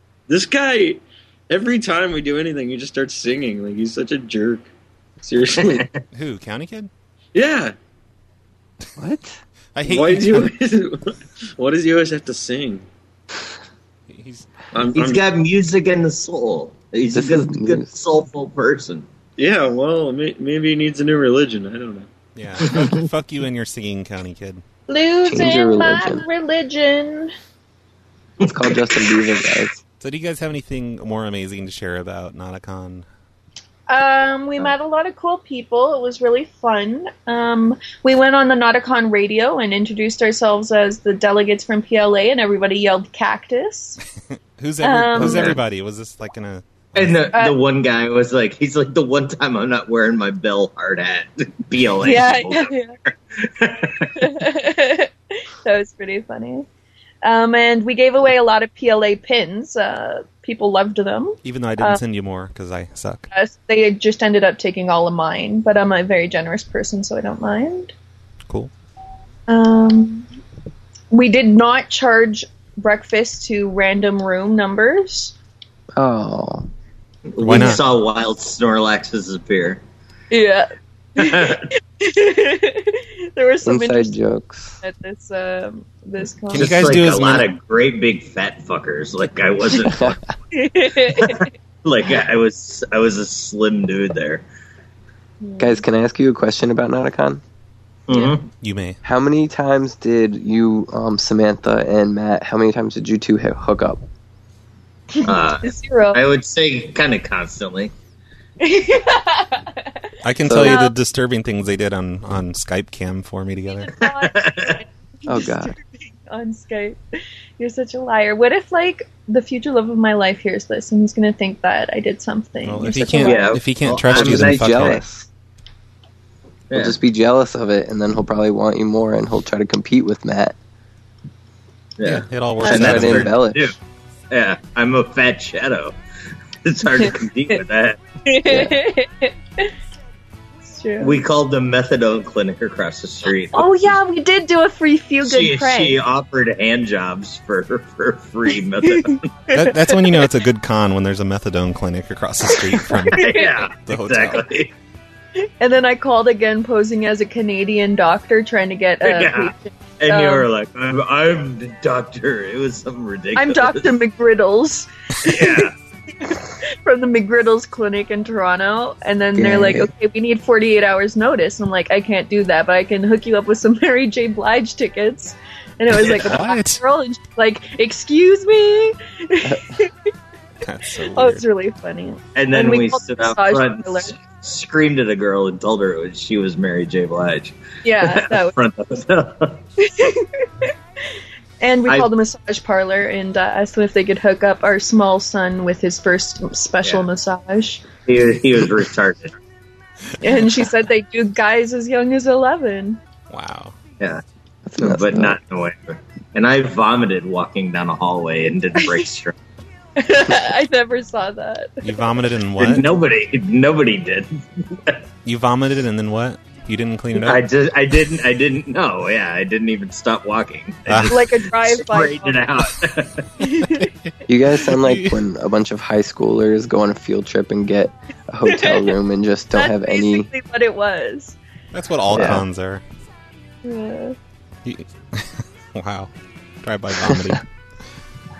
this guy. Every time we do anything, he just starts singing. Like he's such a jerk. Seriously. Who County Kid? yeah. What? I hate Why you. do you? What does he always have to sing? He's I'm, He's I'm- got music in the soul. He's a This is good, good news. soulful person. yeah. Well, may, maybe he needs a new religion. I don't know. yeah. fuck, fuck you and your singing, County Kid. Change your Losing my religion. religion. It's called Justin Bieber, guys. So, do you guys have anything more amazing to share about Nauticon? Um, Oh. we met a lot of cool people. It was really fun. Um, we went on the Nauticon radio and introduced ourselves as the delegates from PLA, and everybody yelled "cactus." Who's every, Um, who's everybody? Was this like in a And the, Uh, the one guy was like, he's like the one time I'm not wearing my bell hard hat. BLA. yeah, yeah, yeah. that was pretty funny. Um, and we gave away a lot of PLA pins. Uh, people loved them. Even though I didn't Uh, send you more because I suck. Uh, they just ended up taking all of mine, but I'm a very generous person, so I don't mind. Cool. Um, we did not charge breakfast to random room numbers. Oh, Why We not? saw wild Snorlax disappear. Yeah. there was some inside interesting jokes. at this um, this Can you Just concert. guys like do a as lot many- of great big fat fuckers. Like I wasn't like I I was I was a slim dude there. Guys, can I ask you a question about Nauticon? Mhm. You may. How many times did you, um, Samantha and Matt? How many times did you two ho- hook up? Uh, Zero. I would say kind of constantly. I can So- tell you No. the disturbing things they did on on Skype cam for me together. Oh, God. On Skype, you're such a liar. What if like the future love of my life hears this and he's gonna think that I did something? Well, You're if he such a can't liar. Yeah. if he can't Well, trust I'm you, then just fuck him. jealous. Yeah. He'll just be jealous of it, and then he'll probably want you more, and he'll try to compete with Matt. yeah. It all works And And out. that's that's later. hard to embellish. do. Yeah, I'm a fat shadow. It's hard to compete with that. It's true. We called the methadone clinic across the street. oh yeah, we did do a free feel she, good she prank. offered hand jobs for for free methadone. That, that's when you know it's a good con when there's a methadone clinic across the street from yeah, The hotel. exactly. And then I called again, posing as a Canadian doctor trying to get a Yeah. patient. And you Um, were like, I'm, I'm the doctor. It was something ridiculous. I'm Doctor McGriddles Yeah. from the McGriddles Clinic in Toronto. And then they're Dang like, it. "Okay, we need 48 hours notice." I'm like, "I can't do that, but I can hook you up with some Mary J. Blige tickets." And it was like a black What? girl, and she's like, "Excuse me." That's so Oh, it's weird. really funny. And then And we we, called stood the out massage front and parlor. s- screamed at a girl and told her it was, she was Mary J. Blige. Yeah, that was front of the hotel. And we I- called a massage parlor and uh, asked them if they could hook up our small son with his first special Yeah. massage. He, he was retarded. And she said they do guys as young as 11. Wow. Yeah, That's messed but up. not in a way. And I vomited walking down a hallway and didn't break stride. I never saw that. You vomited and what? Nobody, nobody did. You vomited and then what? You didn't clean it up? I just, I didn't, I didn't know. Yeah, I didn't even stop walking. I Ah. just Like a drive by. straightened it out. You guys sound like when a bunch of high schoolers go on a field trip and get a hotel room and just don't That's have any. basically what it was. That's what all Yeah. cons are. Yeah. You- wow. Drive by vomiting.